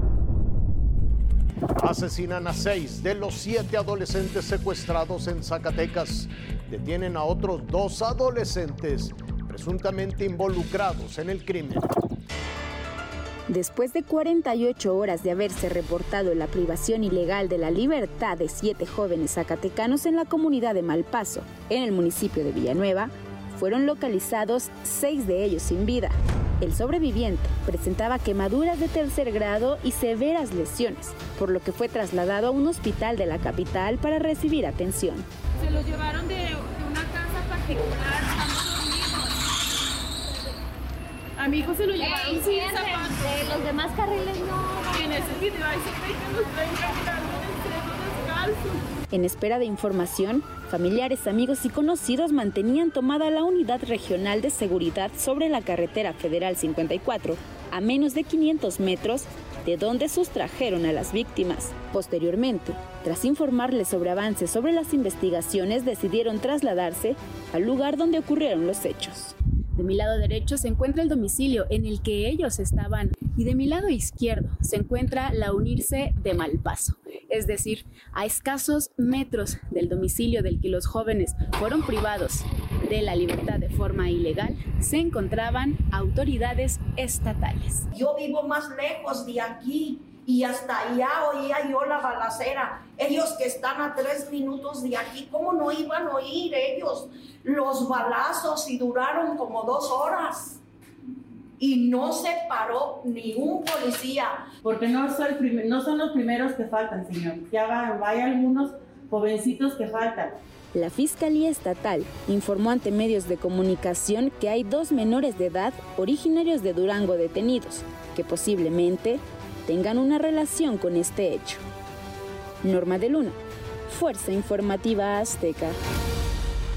Asesinan a seis de los siete adolescentes secuestrados en Zacatecas. Detienen a otros dos adolescentes presuntamente involucrados en el crimen. Después de 48 horas de haberse reportado la privación ilegal de la libertad de siete jóvenes zacatecanos en la comunidad de Malpaso, en el municipio de Villanueva, fueron localizados seis de ellos sin vida. El sobreviviente presentaba quemaduras de tercer grado y severas lesiones, por lo que fue trasladado a un hospital de la capital para recibir atención. Se los llevaron de, una casa particular, A mi hijo se lo llevaron sin zapatos. Los demás carriles no. En ese video ahí se ve que los traen caminando descalzos. En espera de información, familiares, amigos y conocidos mantenían tomada la unidad regional de seguridad sobre la carretera federal 54, a menos de 500 metros de donde sustrajeron a las víctimas. Posteriormente, tras informarles sobre avances sobre las investigaciones, decidieron trasladarse al lugar donde ocurrieron los hechos. De mi lado derecho se encuentra el domicilio en el que ellos estaban y de mi lado izquierdo se encuentra la unirse de Malpaso, es decir, a escasos metros del domicilio del que los jóvenes fueron privados de la libertad de forma ilegal, se encontraban autoridades estatales. Yo vivo más lejos de aquí y hasta allá oía yo la balacera. Ellos que están a tres minutos de aquí, ¿cómo no iban a oír ellos los balazos y duraron como dos horas? Y no se paró ni un policía. Porque no son, no son los primeros que faltan, señor. Ya va, hay algunos jovencitos que faltan. La Fiscalía Estatal informó ante medios de comunicación que hay dos menores de edad originarios de Durango detenidos, que posiblemente tengan una relación con este hecho. Norma de Luna, Fuerza Informativa Azteca.